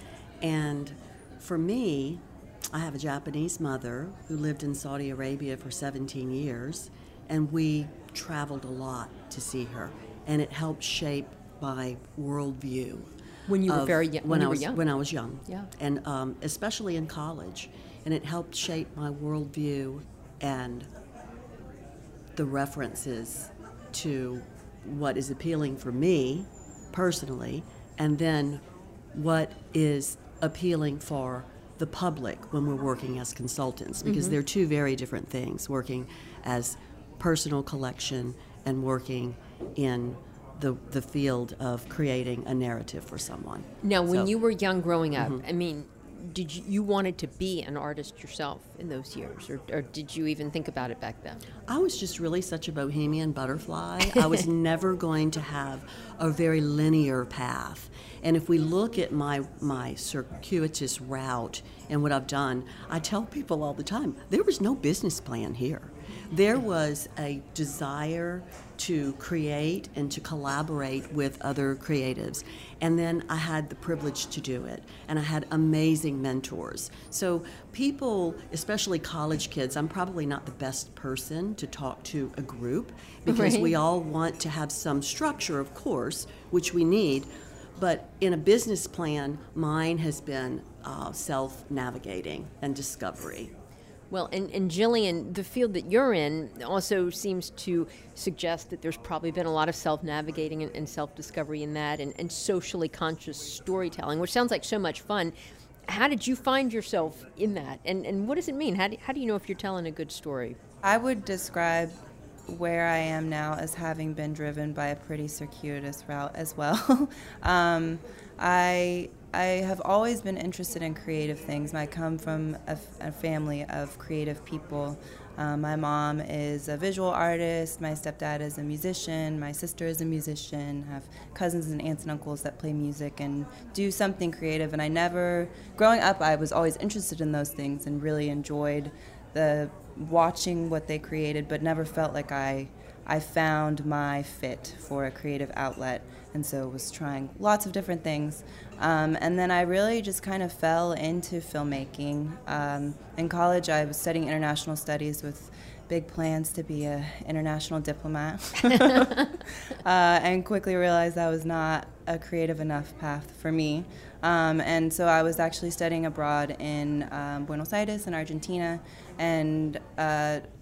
And for me, I have a Japanese mother who lived in Saudi Arabia for 17 years, and we traveled a lot to see her, and it helped shape my worldview. When you were very young. When, you I was young. when I was young. Yeah. And um, especially in college, and it helped shape my worldview and the references to what is appealing for me personally, and then what is appealing for the public when we're working as consultants, because Mm-hmm. they're two very different things working as personal collection and working in the, the field of creating a narrative for someone. Now, when So- Mm-hmm. you were young growing up, I mean, did you, you wanted to be an artist yourself in those years, or, or did you even think about it back then? I was just really such a bohemian butterfly. I was never going to have a very linear path. And if we look at my my circuitous route and what I've done, I tell people all the time, there was no business plan here. There was a desire to create and to collaborate with other creatives. And then I had the privilege to do it. And I had amazing mentors. So, people, especially college kids, I'm probably not the best person to talk to a group because Right. we all want to have some structure, of course, which we need. But in a business plan, mine has been uh, self navigating and discovery. Well, and, and Jillian, the field that you're in also seems to suggest that there's probably been a lot of self navigating and, and self discovery in that and, and socially conscious storytelling, which sounds like so much fun. How did you find yourself in that? And, and what does it mean? How do, how do you know if you're telling a good story? I would describe where I am now as having been driven by a pretty circuitous route as well. um, I I have always been interested in creative things. I come from a, a family of creative people. Um, my mom is a visual artist. My stepdad is a musician. My sister is a musician. I have cousins and aunts and uncles that play music and do something creative. And I never, growing up, I was always interested in those things and really enjoyed the watching what they created, but never felt like I I found my fit for a creative outlet, and so was trying lots of different things. Um, and then I really just kind of fell into filmmaking. Um, in college, I was studying international studies with big plans to be an international diplomat, uh, and quickly realized that was not a creative enough path for me. Um, and so I was actually studying abroad in um, Buenos Aires in Argentina, and uh,